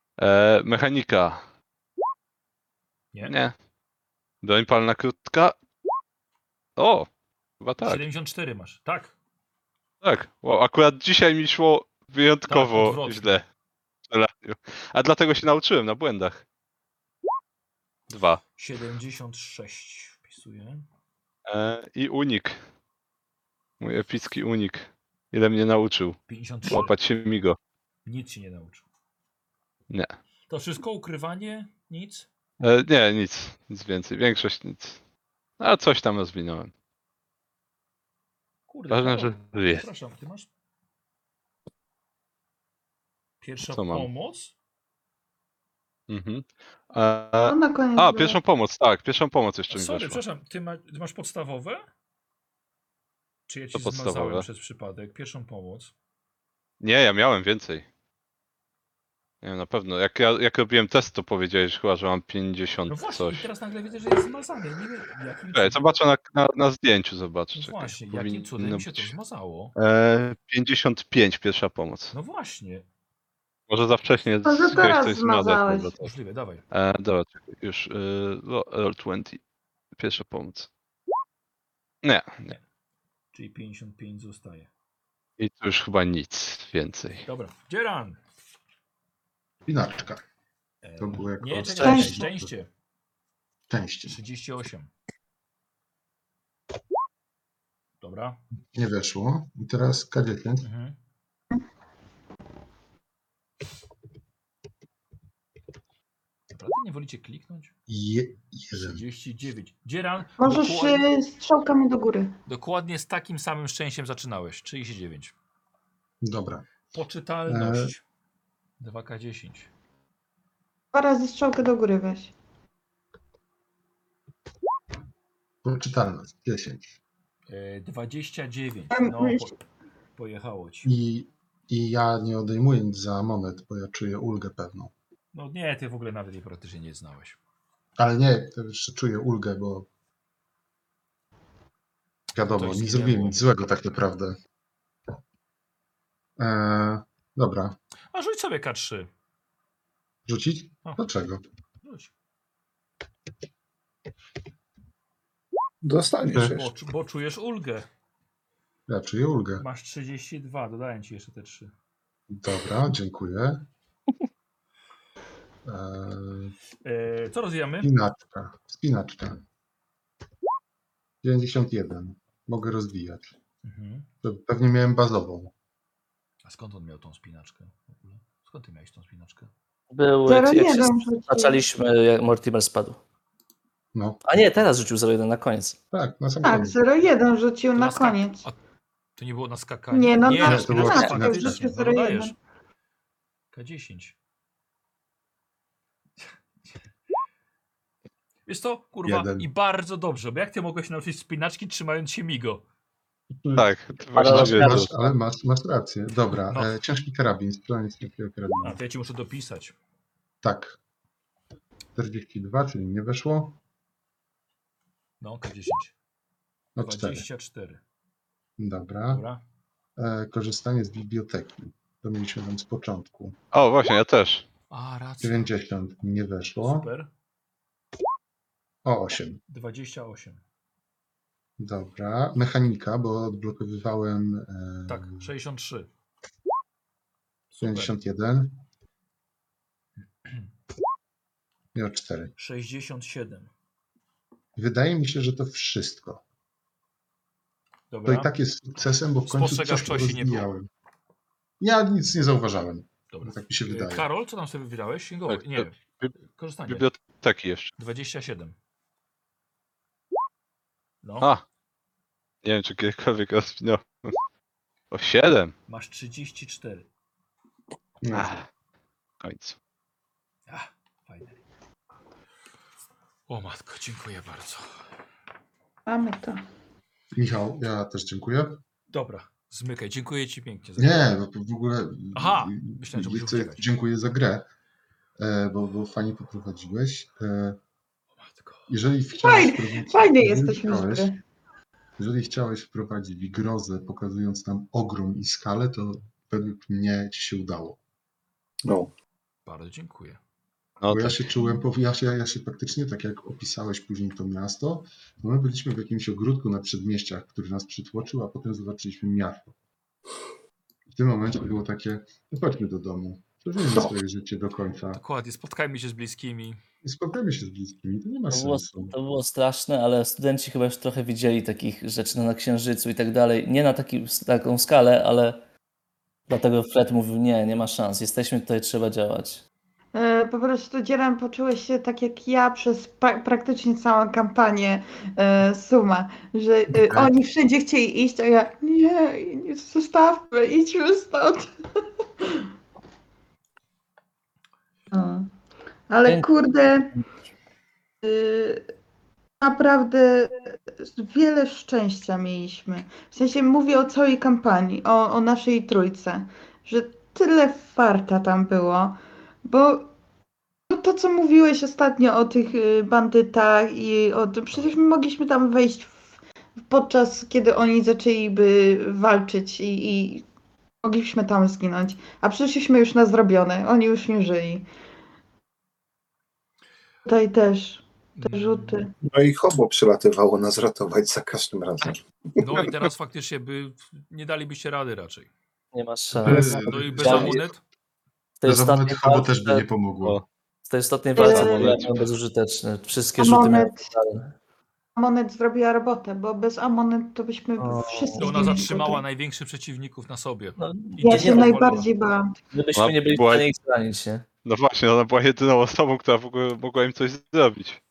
E, mechanika. Nie? Nie. Broń palna krótka. O, chyba tak. 74 masz. Tak. Tak, wow, akurat dzisiaj mi szło wyjątkowo Tak, odwrotnie. źle. w strzelaniu. A dlatego się nauczyłem na błędach. Dwa. 76 wpisuję. E, I unik. Mój epicki unik. Ile mnie nauczył. 53. Łapać się migo. Nic się nie nauczył. Nie. To wszystko ukrywanie? Nic? E, nie, nic. Nic więcej. Większość nic. A coś tam rozwinąłem. Kurde. Ważne, Karol, że żyję. Przepraszam, ty masz. Pierwsza Co mam? pomoc? Mhm. E, No, na koniec a, było. pierwszą pomoc, tak. Pierwszą pomoc jeszcze mi Sorry, weszła. przepraszam, ty, ma, ty masz podstawowe? Czy ja ci To zmazałem podstawowe. przez przypadek? Pierwszą pomoc. Nie, ja miałem więcej. Nie, na pewno. Jak, ja, jak robiłem test, to powiedziałeś chyba, że mam 50 No właśnie, coś. i teraz nagle widzę, że jest zmazane. Nie wiem, jakim Czekaj, zobaczę na, na, na zdjęciu, zobaczę. No Czekaj, właśnie, jakim tak powinno cudem mi się to być. zmazało? E, 55 pierwsza pomoc. No właśnie, Może za wcześnie Może ktoś teraz coś zmaza. zmazałeś. możliwe, dawaj. E, dobra, czekaj, już e, ro- roll 20. Pierwsza pomoc. Nie, nie. Czyli 55 zostaje. I tu już chyba nic więcej. Dobra, Dzieran! Spinaczka. E, To było jako Nie, czekaj, szczęście. szczęście. Częściej. 38. Dobra. Nie weszło. I teraz K10. Mhm. Naprawdę nie wolicie kliknąć? Je, jeden. 39. Dzieran, Możesz dokładnie, y, strzałkami do góry. dokładnie z takim samym szczęściem zaczynałeś. 39. Dobra. E. Poczytalność. 2K10. Dwa razy strzałkę do góry weź. Poczytalność 10. E, 29. Em, No, jeszcze- po, pojechało ci. I, I ja nie odejmuję nic za monet, bo ja czuję ulgę pewną. No nie, ty w ogóle nawet jej praktycznie nie znałeś. Ale nie, to jeszcze czuję ulgę, bo wiadomo, Ktoś nie zginęło. zrobiłem nic złego tak naprawdę. Eee, dobra. A rzuć sobie K3. Rzucić? O. Dlaczego? Rzuć. Tak. Dostaniesz Bo, jeszcze. bo czujesz ulgę. Ja czuję ulgę. Masz 32, dodaję ci jeszcze te 3. Dobra, dziękuję. Eee, E, co rozwijamy? spinaczka. Spinaczka. 91. Mogę rozwijać. Mhm. To Pewnie miałem bazową. A skąd on miał tą spinaczkę w ogóle? Skąd ty miałeś tą spinaczkę? Był, Zero jak, jak się jeden rzuciłeś. zaczęliśmy, jak Mortimer spadł. No, A nie, teraz rzucił 0,1 na koniec. tak, na sam Tak, koniec. 0,1 rzucił To na na skak- koniec. A to nie było na skakanie? Nie, no na- na to było skakanie, na- faktycznie, na- no, na- na- dodajesz. na- K10. Jest to, kurwa, Jeden. i bardzo dobrze, bo jak ty mogłeś nauczyć spinaczki trzymając się migo? Tak, właśnie Ale- dziewięć. Masz, ale masz, masz rację. Dobra, No. e, ciężki karabin, strzelanie z ciężkiego A karabinu. to ja ci muszę dopisać. Tak. 42, czyli nie weszło. No, K10. No 4. 24. Dobra. Dobra. E, korzystanie z biblioteki. To mieliśmy tam z początku. O, właśnie, ja też. A, racja. 90 nie weszło. Super. O 8. 28. Dobra. Mechanika, bo odblokowywałem e, Tak, 63. Super. 51. Miał 4. 67. Wydaje mi się, że to wszystko. To Dobra. i tak jest sukcesem, bo w końcu coś Spostrzegawczości nie było. rozwijałem. Ja nic nie zauważałem. Dobra. Tak mi się Y, wydaje. Karol, co tam sobie wybrałeś? Go, Tak, nie, bi- korzystanie. Biblioteki jeszcze. 27. No, A! Nie wiem, czy kiedykolwiek rozwinąłem. O 7! masz 34. Nie. W końcu. Ach, fajne. O matko, dziękuję bardzo. Mamy to. Michał, ja też dziękuję. Dobra, zmykaj. Dziękuję ci pięknie. Za Nie, bo w ogóle. Aha, m, myślałem, że i będziesz chcę- uciekać. Dziękuję za grę, e, bo, bo fajnie poprowadziłeś. E, O matko. Jeżeli chciałeś. Fajny- wprowadzić- Fajny jeżeli jesteśmy z chciałeś- gry. Jeżeli chciałeś wprowadzić grozę, pokazując nam ogrom i skalę, to według mnie ci się udało. No. Bardzo dziękuję. No Bo ja tak. się czułem, pow- ja się, ja się praktycznie, tak jak opisałeś później to miasto, no my byliśmy w jakimś ogródku na przedmieściach, który nas przytłoczył, a potem zobaczyliśmy miasto. W tym momencie było takie, no chodźmy do domu, przeżyjmy No. swoje życie do końca Dokładnie, spotkajmy się z bliskimi. i spotkajmy się z bliskimi, to nie ma To było, sensu. to było straszne, ale studenci chyba już trochę widzieli takich rzeczy no, na Księżycu i tak dalej. Nie na taki, taką skalę, ale dlatego Fred mówił, nie, nie ma szans, jesteśmy tutaj, trzeba działać. E, Po prostu dzielam poczułeś się tak jak ja przez pa- praktycznie całą kampanię e, Suma, że e, Okej. oni wszędzie chcieli iść, a ja nie, nie zostawmy, idźmy stąd. No. Ale Dzięki. kurde, y, naprawdę wiele szczęścia mieliśmy. W sensie mówię o całej kampanii, o, o naszej trójce, że tyle farta tam było, bo no to, co mówiłeś ostatnio o tych y, bandytach i o tym, przecież my mogliśmy tam wejść w, podczas, kiedy oni zaczęliby walczyć i, i mogliśmy tam zginąć, a przyszliśmy już na zrobione, oni już nie żyli. Tutaj też, te Mm, rzuty. no i hobo przylatywało nas ratować za każdym razem. Tak, No i teraz faktycznie by nie dalibyście rady raczej. Nie ma szans. No i bez Ja- amulet? W tej Zapewne ostatniej chyba też by walce- nie pomogło. w tej ostatniej walce Eee. były bezużyteczne. Wszystkie A rzuty miały moment. skalę. Amonet zrobiła robotę, bo bez Amonet to byśmy O. wszyscy... To ona zginęli zatrzymała tutaj. największych przeciwników na sobie. no, I Ja dzieci się powolne. najbardziej bałam. Gdybyśmy nie byli w Była- stanie ich zranić, nie? No właśnie, ona była jedyną osobą, która w ogóle mogła im coś zrobić.